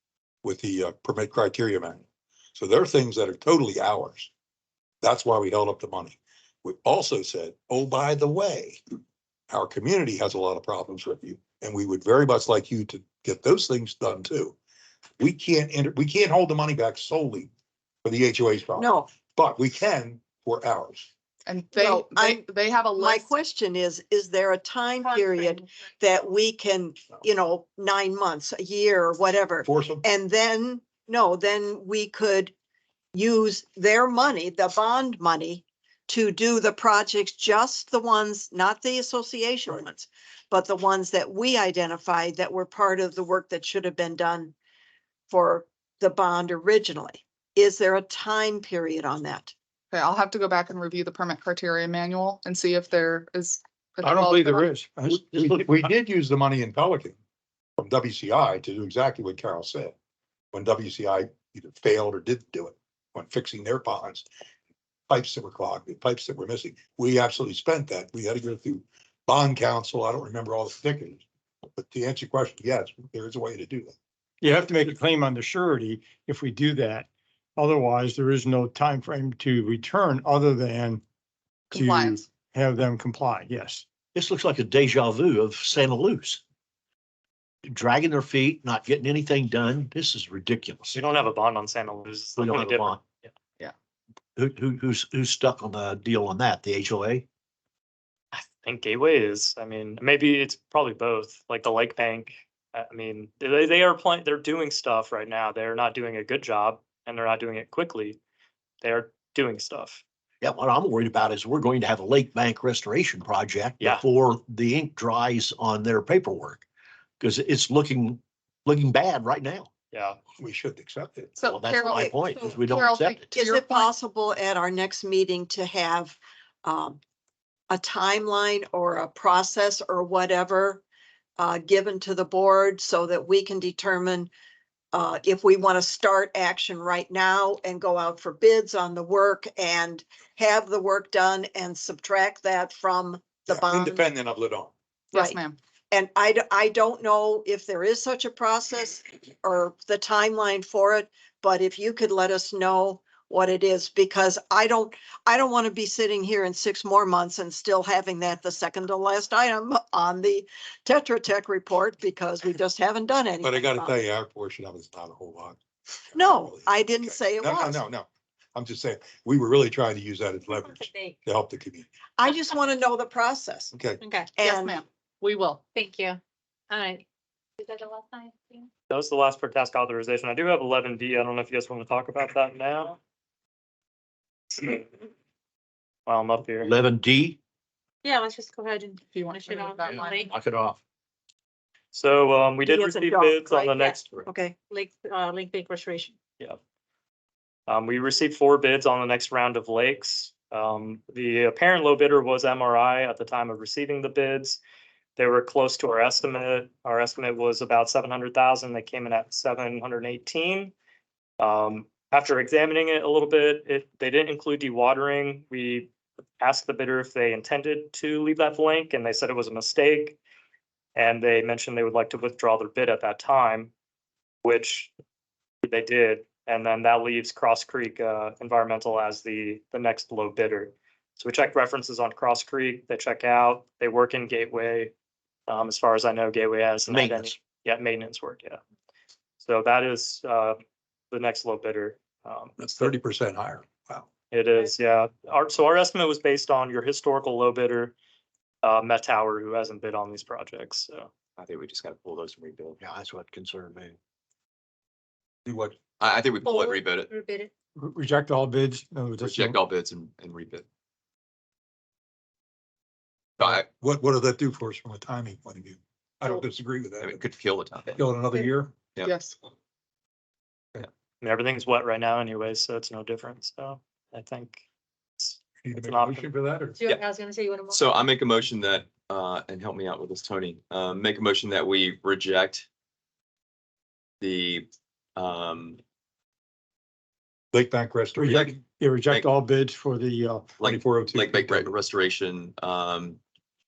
with the uh, permit criteria manual. So there are things that are totally ours. That's why we held up the money. We also said, oh, by the way, our community has a lot of problems with you, and we would very much like you to get those things done too. We can't, enter- we can't hold the money back solely for the HOA's problem, No, but we can for ours. And they, No, they, I'm- they have a my list. question is, is there a time period that we can, you know, nine months, a year or whatever? Force them. And then, no, then we could use their money, the bond money, to do the projects, just the ones, not the association Right. ones, but the ones that we identified that were part of the work that should have been done for the bond originally. Is there a time period on that? Okay, I'll have to go back and review the permit criteria manual and see if there is. if I it don't calls believe for- there is. I We- just- just We look- we did use the money in Pelican from WCI to do exactly what Carol said. When WCI either failed or didn't do it, when fixing their ponds, pipes that were clogged, the pipes that were missing, we absolutely spent that. We had to go through bond council. I don't remember all the particulars. But to answer your question, yes, there is a way to do that. You have to make a claim on the surety if we do that. Otherwise, there is no time frame to return other than to Compliance. have them comply. Yes. This looks like a deja vu of Santa Luz. Dragging their feet, not getting anything done. This is ridiculous. We don't have a bond on Santa Luz. It's We don't have completely a different. bond. Who, who, who's, who's stuck on the deal on that? The HOA? I think Gateway is, I mean, maybe it's probably both, like the Lake Bank. I I mean, they, they are playing, they're doing stuff right now. They're not doing a good job and they're not doing it quickly. They're doing stuff. Yeah, what I'm worried about is we're going to have a lake bank restoration project Yeah. before the ink dries on their paperwork. Because it's looking, looking bad right now. Yeah. We should accept it. So Well, that's Carol, my okay, point, so is we don't Carol, accept it. to Is your it point- possible at our next meeting to have um a timeline or a process or whatever uh given to the board so that we can determine uh if we want to start action right now and go out for bids on the work and have the work done and subtract that from the Yeah, bond? Independent of Ladon. Yes, Right. ma'am. And I, d- I don't know if there is such a process or the timeline for it, but if you could let us know what it is, because I don't, I don't want to be sitting here in six more months and still having that the second to last item on the Tetra Tech report because we just haven't done anything. But I gotta about tell it. you, our portion of it's not a whole lot. No, I didn't Okay. say it No, no, was. no, no. I'm just saying, we were really trying to use that as leverage to help the community. I just want to know the process. Okay. Okay, Yes, And ma'am. We will. thank you. All right. Is that the last time? That was the last per task authorization. I do have eleven B. I don't know if you guys want to talk about that now. While I'm up here. Eleven D, Yeah, let's just go ahead and. If you want finish to it move on that the line. Lake, knock it off. So, um, we did He has a receive job, bids right? on Yeah. the next Okay, Lake, uh, Lake Bank Restoration. Um, we received four bids on the next round of lakes. Um, the apparent low bidder was MRI at the time of receiving the bids. They were close to our estimate. Our estimate was about seven hundred thousand. They came in at seven hundred and eighteen. Um, after examining it a little bit, it, they didn't include dewatering. We asked the bidder if they intended to leave that blank and they said it was a mistake. And they mentioned they would like to withdraw their bid at that time, which they did, and then that leaves Cross Creek uh, Environmental as the, the next low bidder. So we check references on Cross Creek, they check out, they work in Gateway. Um, As far as I know, Gateway has. not done- Maintenance. Yeah, maintenance work, yeah. So that is uh, the next low bidder. Um, That's thirty percent higher. Wow. It is, yeah. Our, so our estimate was based on your historical low bidder, uh, Met Tower, who hasn't bid on these projects, so. I think we just gotta pull those and rebuild. Yeah, that's what concerned me. Do what? I, I think we pull it, Pull. rebid it, Rebid it. Re- Reject all bids. No, just- reject all bids and, and rebid. So I, What, what does that do for us from a timing point of view? I don't disagree with I mean, it that. could kill the topic. Go in another year? Yeah. Yes. I mean, everything's wet right now anyway, so it's no different, so I think. it's- Need to It's make an a option. motion for that or? Do you- I was gonna say you want to. So I make a motion that, uh, and help me out with this, Tony, uh, make a motion that we reject the, um, Lake Bank Reject, Restoration, yeah, reject all bids for the, uh, like, twenty-four oh two. like, like restoration, um,